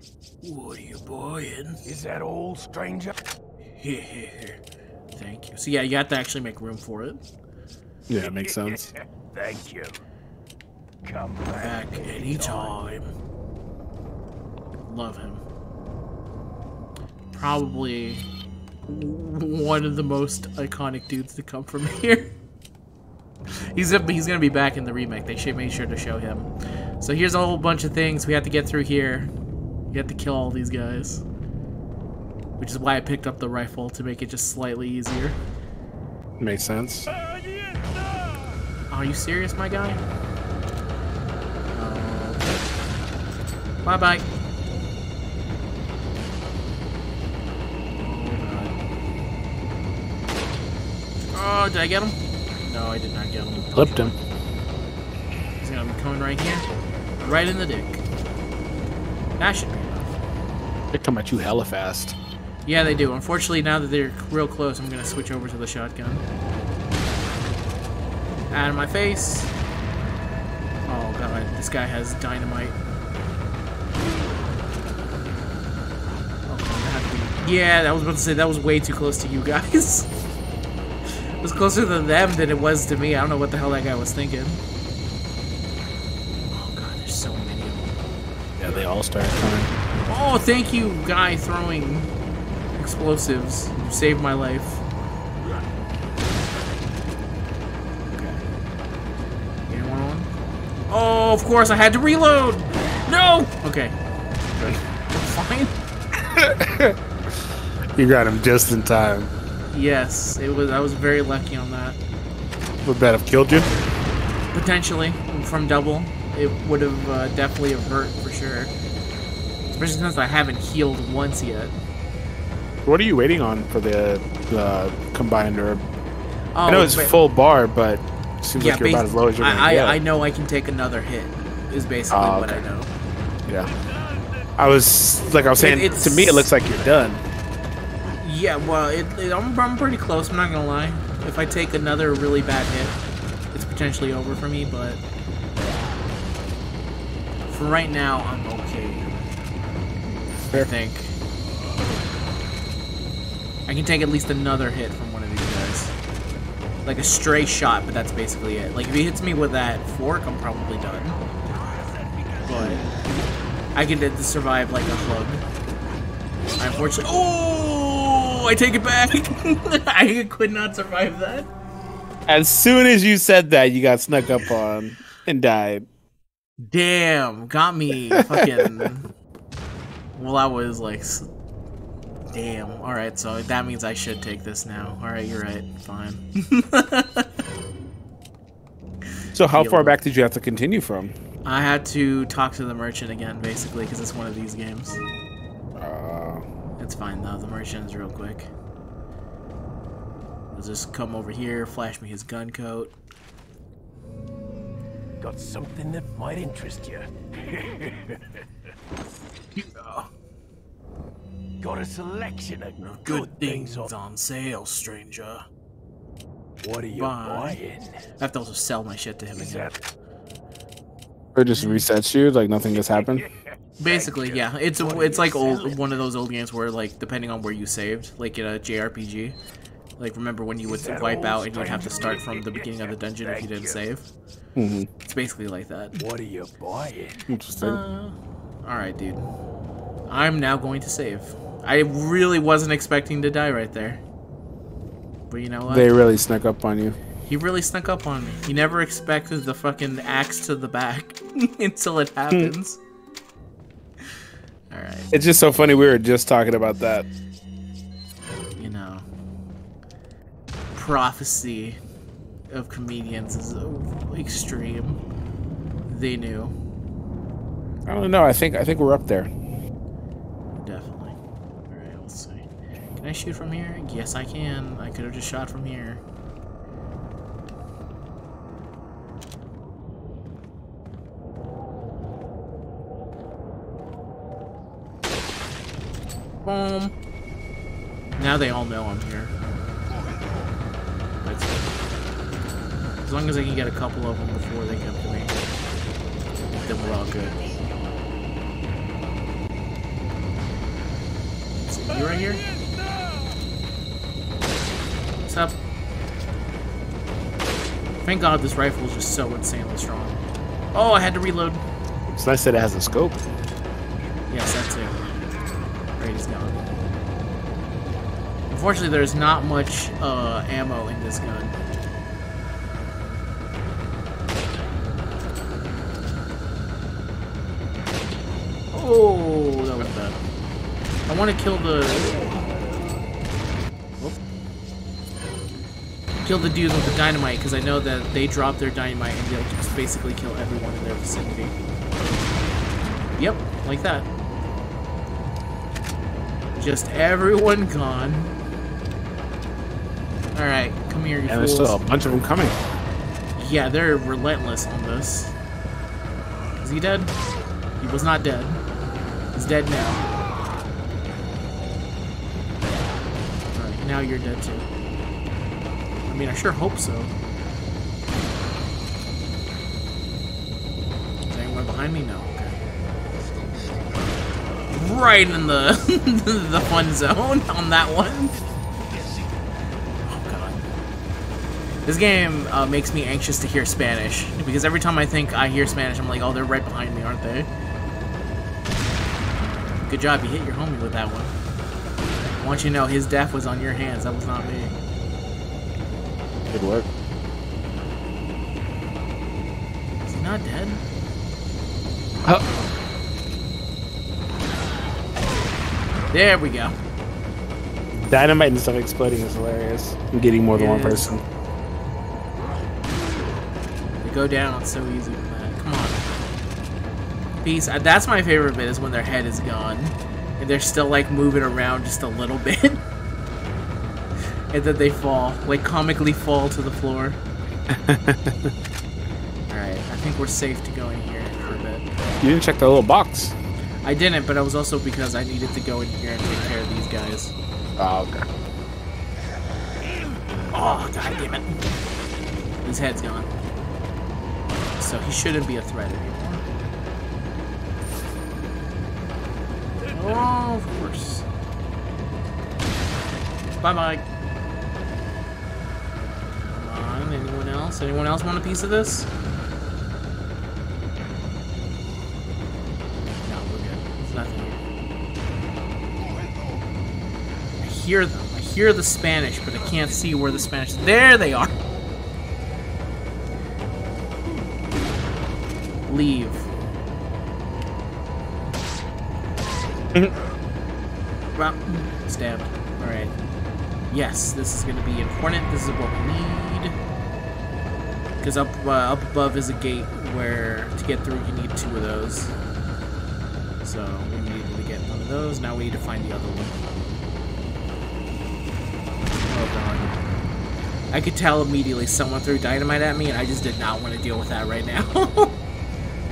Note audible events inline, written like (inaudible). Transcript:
What are you buying? Is that old stranger? Here, here, here. Thank you. So yeah, you have to actually make room for it. Yeah, it makes sense. (laughs) Thank you. Come back, Back anytime. Love him. Probably one of the most iconic dudes to come from (laughs) here. He's gonna, he's gonna be back in the remake. They should made sure to show him. So here's a whole bunch of things we have to get through here. You have to kill all these guys. Which is why I picked up the rifle to make it just slightly easier. Makes sense. Are you serious, my guy? Bye bye. Oh, did I get him? No, I did not get him. Clipped him. He's gonna be coming right here. Right in the dick. That should be enough. They come at you hella fast. Yeah, they do. Unfortunately, now that they're real close, I'm gonna switch over to the shotgun. Out of my face. Oh god, this guy has dynamite. Yeah, I was about to say that was way too close to you guys. it was closer to them than it was to me. I don't know what the hell that guy was thinking. Oh god, there's so many of them. Yeah, they all start coming. Oh, thank you, guy throwing explosives. You saved my life. Okay. Anyone on? Oh, of course, I had to reload! No! Okay. Good. (laughs) Fine. You got him just in time. Yes, it was. I was very lucky on that. Would that have killed you? Potentially from double, it would have uh, definitely have hurt for sure. Especially since I haven't healed once yet. What are you waiting on for the the combined herb? Oh, I know it's full bar, but it seems like you're about as low as you're gonna I, get. I, I know I can take another hit. Is basically Oh, what I know. Yeah. I was like I was saying. it's- to me, it looks like you're done. Yeah, well, it, it, I'm, I'm pretty close. I'm not gonna lie. If I take another really bad hit, it's potentially over for me. But for right now, I'm okay. I think I can take at least another hit from one of these guys, like a stray shot. But that's basically it. Like if he hits me with that fork, I'm probably done. But I can survive like a hug. I unfortunately. Oh, I take it back. (laughs) I could not survive that. As soon as you said that, you got snuck up on and died. Damn, got me fucking. well, I was like. Damn. All right, so that means I should take this now. All right, you're right. Fine. (laughs) So how Deal. far back did you have to continue from? I had to talk to the merchant again, basically, because it's one of these games. Uh, It's fine though. The merchant is real quick. He'll just come over here, flash me his gun coat. Got something that might interest you. (laughs) Got a selection of Good things on sale, stranger. What are you Bye. buying? I have to also sell my shit to him Is again. that or just hmm. resets you, like nothing has happened. (laughs) Basically, yeah. It's What it's like old selling? one of those old games where like depending on where you saved, like in a JRPG. Like remember when you would wipe out and you'd have to start from the beginning of the dungeon if you didn't you. save? hmm It's basically like that. what are you buying? Interesting. Uh, all right, dude. I'm now going to save. I really wasn't expecting to die right there. But you know what? they really snuck up on you. He really snuck up on me. He never expected the fucking axe to the back (laughs) until it happens. Alright, It's just so funny. We were just talking about that. you know. Prophecy of comedians is extreme. They knew. I don't know. I think I think we're up there. Definitely. Alright, let's see. Can I shoot from here? Yes, I can. I could have just shot from here. Boom. Now they all know I'm here. That's good. As long as I can get a couple of them before they come to me, then we're all good. So you right here? What's up? Thank God this rifle is just so insanely strong. Oh, I had to reload. It's nice that it has a scope. Yes, that's it. Gone. Unfortunately, there's not much uh, ammo in this gun. Oh, that was bad. I want to kill the. Kill the dudes with the dynamite because I know that they drop their dynamite and they'll just basically kill everyone in their vicinity. Yep, like that. Just everyone gone. Alright, come here, you And there's still a bunch of them coming. Yeah, they're relentless on this. Is he dead? He was not dead. He's dead now. Alright, now you're dead too. I mean, I sure hope so. Is anyone behind me? No. Okay. Right in the (laughs) the fun zone on that one. Oh god. This game uh, makes me anxious to hear Spanish because every time I think I hear Spanish, I'm like, oh, they're right behind me, aren't they? Good job, you hit your homie with that one. I want you to know his death was on your hands. That was not me. Good work. Is he not dead? There we go. Dynamite and stuff exploding is hilarious. I'm getting more than one person. To go down so easy with that. Come on. Peace. Uh, That's my favorite bit is when their head is gone. And they're still like moving around just a little (laughs) bit. and then they fall. Like comically fall to the floor. (laughs) Alright, I think we're safe to go in here for a bit. You didn't check the little box. I didn't, but it was also because I needed to go in here and take care of these guys. Oh, okay. Oh, god damn it. His head's gone. So he shouldn't be a threat anymore. Oh, of course. Bye-bye. Come on, anyone else? Anyone else want a piece of this? Hear them. I hear the Spanish, but I can't see where the Spanish. There they are. Leave. (laughs) well, stabbed. All right. Yes, this is going to be important. This is what we need. Because up uh, up above is a gate where to get through you need two of those. So we needed to get one of those. Now we need to find the other one. I could tell immediately someone threw dynamite at me and I just did not want to deal with that right now. (laughs)